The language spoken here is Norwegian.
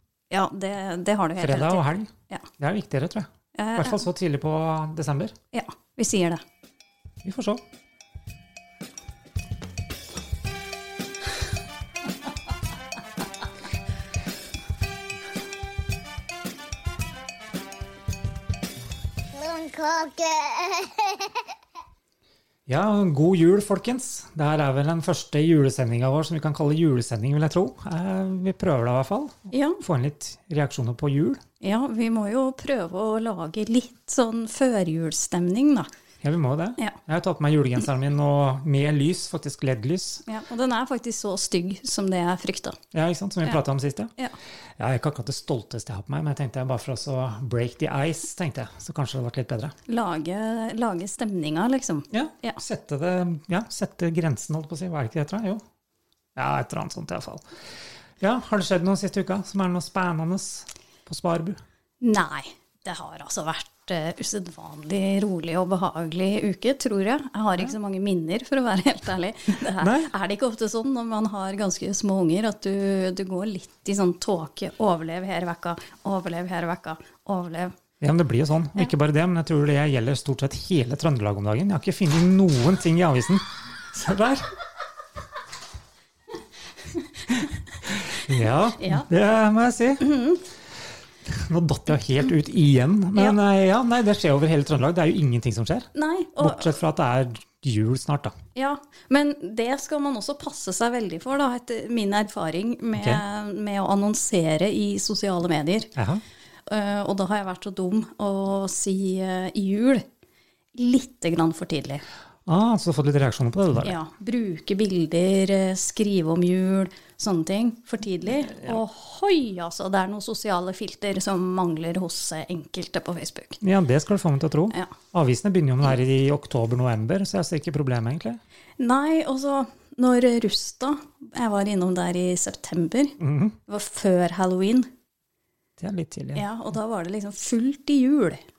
Ja, det, det har du helt Fredag rett og i. helg. Ja. Det er viktigere, tror jeg. I Eh, hvert fall så tidlig på desember. Ja, vi sier det. Vi får se. Blomkake. Ja, god jul, folkens. Det her er vel den første julesendinga vår som vi kan kalle julesending, vil jeg tro. Eh, Vi prøver det i hvert fall. Ja, Få inn litt reaksjoner på jul. ja, vi må jo prøve å lage litt sånn førjulsstemning, da. Ja, vi må jo det. Ja. Jeg har tatt på meg julegenseren min og med lys, faktisk LED-lys, Ja, og den er faktisk så stygg som det jeg frykta. ja, ikke sant? som vi prata om sist. Ja. Ja. Ja, jeg er ikke akkurat det stolteste jeg har på meg, men jeg tenkte bare for oss å break the ice, tenkte jeg. Så kanskje det hadde vært litt bedre. Lage, lage stemninga, liksom. Ja, Ja. Sette, det, ja, sette grensen, holdt på å si. Hva er det ikke det heter? da? Jo. Ja, et eller annet sånt i hvert fall. Ja, har det skjedd noe siste uka som er noe spennende på Sparbu? Nei, det har altså vært eh, usedvanlig rolig og behagelig uke, tror jeg. Jeg har ikke så mange minner, for å være helt ærlig. Det er, Nei. er det ikke ofte sånn når man har ganske små unger, at du, du går litt i sånn tåke. Overlev her vekka, overlev her vekka, overlev. Ja, men Det blir jo sånn. Og ikke bare det, men jeg tror det gjelder stort sett hele Trøndelag om dagen. Jeg har ikke funnet noen ting i avisen. Se der. Ja, Ja. det må jeg si. Nå datt jeg helt ut igjen. Men eh, ja, nei, det skjer over hele Trøndelag. Det er jo ingenting som skjer. Nei, og, Bortsett fra at det er jul snart, da. ja, men det skal man også passe seg veldig for, da, etter min erfaring med, med å annonsere i sosiale medier. Jaha. Eh, og da har jeg vært så dum å si eh, jul lite grann for tidlig. Ah, så du har fått litt reaksjoner på det? du, da. Ja, bruke bilder, eh, skrive om jul, sånne ting for tidlig. Og hoi, altså, det er noen sosiale filter som mangler hos eh, enkelte på Facebook. Ja, det skal du få meg til å tro. Ja. Avisene begynner jo med det her i oktober-november, så jeg ser ikke problemet, egentlig. Nei, og så når Rusta, jeg var innom der i september, det var før halloween, Mhm. Det er litt tidlig. ja, og da var det liksom fullt i jul.